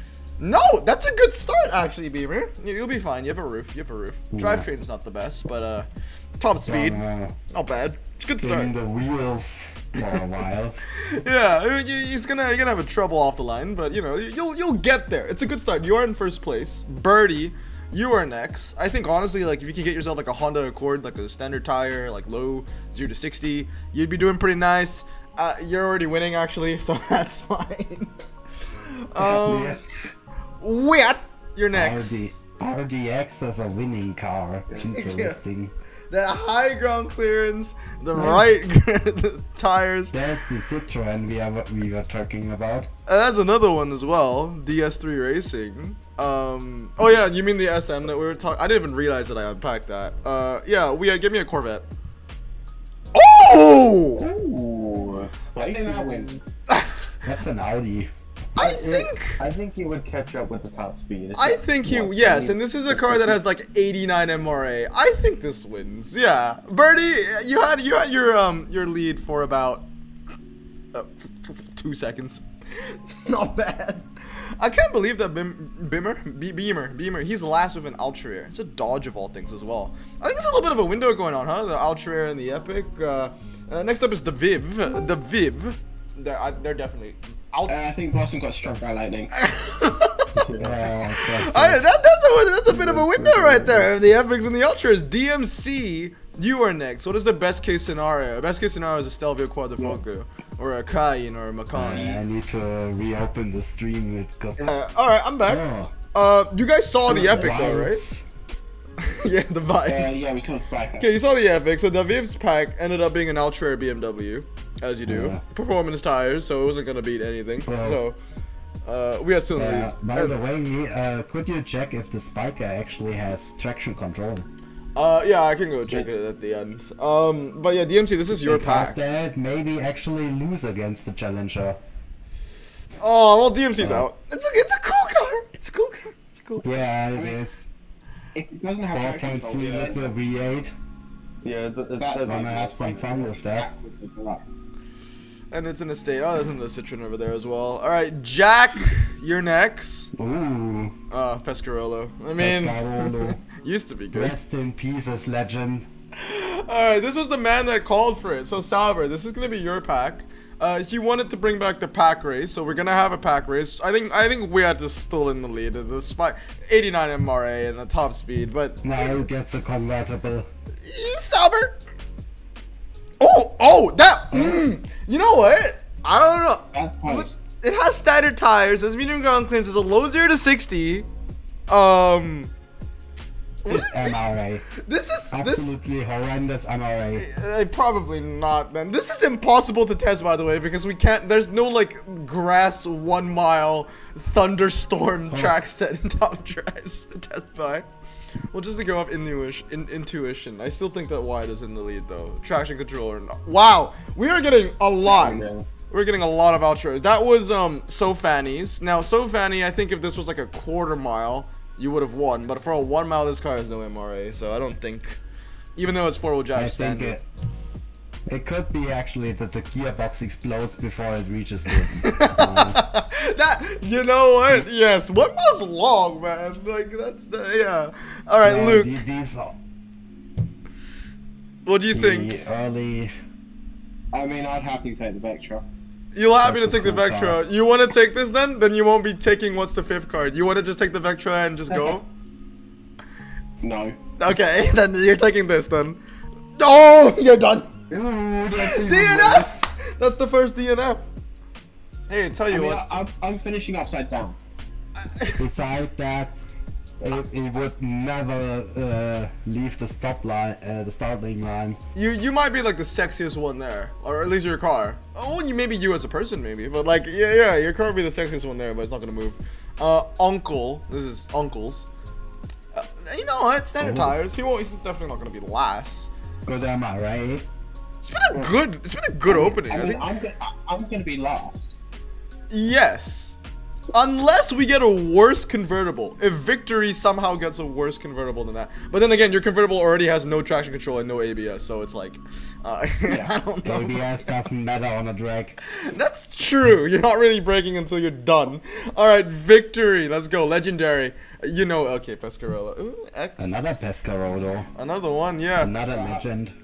No, that's a good start actually, Beamer. You- You'll be fine. You have a roof. You have a roof. Drivetrain's not the best, but uh, top speed, Uh, not bad. It's a good start. the wheels for a while. Yeah, I mean, you- he's gonna you're gonna have a trouble off the line, but you know you'll you'll get there. It's a good start. You are in first place. Birdie, you are next. I think honestly, like if you can get yourself like a Honda Accord, like a standard tire, like low zero to sixty, you'd be doing pretty nice. Uh, you're already winning actually, so that's fine. um, yes. wait, you're next. RD, RDX as a winning car. Interesting. The high ground clearance, the right the tires. There's the Citroen we, are, we were talking about. Uh, that's another one as well. DS3 Racing. Um. Oh yeah, you mean the SM that we were talking? I didn't even realize that I unpacked that. Uh. Yeah. We uh, give me a Corvette. Oh! Ooh, I spiky. think that wins. That's an Audi. I think. I think he would catch up with the top speed. It's I think he. what, Yes, and this is a car that has like 89 MRA. I think this wins. Yeah, Birdie, you had you had your um your lead for about uh, two seconds. Not bad. I can't believe that Bim, Bimmer, Be- Beamer, Beamer, he's last with an Ultra It's a Dodge of all things as well. I think there's a little bit of a window going on, huh? The Ultra and the Epic. Uh, uh, next up is the Viv. The Viv. They're, I- they're definitely. Uh, I think Boston got struck by lightning. Yeah, that's I, that, that's, a, that's a bit of a window right there. The Epics and the Ultras. DMC, you are next. What is the best case scenario? Best case scenario is a Stelvio Quadrifoglio, or a Cayenne, or a Macan. I need to reopen the stream. It got. Uh, Alright, I'm back. Oh, Uh, you guys saw the Epic though, right? yeah, the vibes. Uh, yeah, we saw the spike. Okay, you saw the Epic. So the Viv's pack ended up being an Ultra BMW, as you do. Yeah. Performance tires, so it wasn't gonna beat anything. Well- so, uh, we are still the Yeah, by the way, uh, could you check if the Spyker actually has traction control? Uh, yeah, I can go check it at the end. Um, but yeah, DMC, this is your because pack. then maybe actually lose against the Challenger. Oh, well, DMC's Oh. out. It's a, it's a cool car. It's a cool car. It's a cool. Car. Yeah, it is. It doesn't have traction 4.3 control. yeah. liter V8. Yeah, th- it That's says- gonna fine. have some fun with that. And it's in a state. Oh, there's another Citroen over there as well. All right, Jack, you're next. Ooh, Uh, Pescarolo. I mean, Pescarolo. used to be good. rest in pieces, legend. All right, this was the man that called for it. So Sauber, this is gonna be your pack. Uh, he wanted to bring back the pack race, so we're gonna have a pack race. I think I think we had to still in the lead. The spy, 89 MRA and the top speed, but Now he gets a convertible. Sauber. Oh, oh, that. Mm, you know what? I don't know. It has standard tires. Has medium ground clearance is a low zero to 60. Um, MRA. this is this. Absolutely horrendous MRA. Uh, probably not then. This is impossible to test by the way because we can't there's no like grass one mile thunderstorm track set in top drives to test by. We'll just go off intuition, in, intuition. I still think that Wyatt is in the lead though. Traction controller. No. Wow, we are getting a lot. Yeah. We're getting a lot of outros. That was um So Fanny's. Now So Fanny, I think if this was like a quarter mile, you would have won. But for a one mile, this car has no MRA, so I don't think. Even though it's four wheel drive I think it, it could be actually that the gearbox explodes before it reaches the. uh, that you know what? Yes, one mile's long, man. Like that's the yeah. All right, uh, Luke, the- These are what do you think? early. I mean, I'd happily take the Vectra. You're happy to That's a take the cool car. Vectra. You want to take this then? Then you won't be taking what's the fifth card. You want to just take the Vectra and just go? No. Okay, then you're taking this then. Oh, you're done. Ooh, that's even DNF! That's the first DNF. Hey, tell I you mean, what. I, I'm, I'm finishing upside down. worse. Besides that, it, it would never uh, leave the stop line, uh, the starting line. You you might be like the sexiest one there, or at least your car. Oh, you maybe you as a person maybe, but like yeah yeah, your car would be the sexiest one there, but it's not gonna move. Uh, Uncle, this is Uncle's. Uh, you know what? Standard Oh. tires. He won't. He's definitely not gonna be last. Good am I right? It's been a good. It's been a good opening. I I mean, think. I'm, I- I'm gonna be last. Yes. Unless we get a worse convertible. If Victory somehow gets a worse convertible than that. But then again, your convertible already has no traction control and no ABS, so it's like, uh, I don't know. ABS doesn't matter on a drag. That's true. You're not really braking until you're done. All right, Victory. Let's go. Legendary. You know, okay, Pescarolo. Ooh, X. Another Pescarolo. Another one, yeah. Another legend.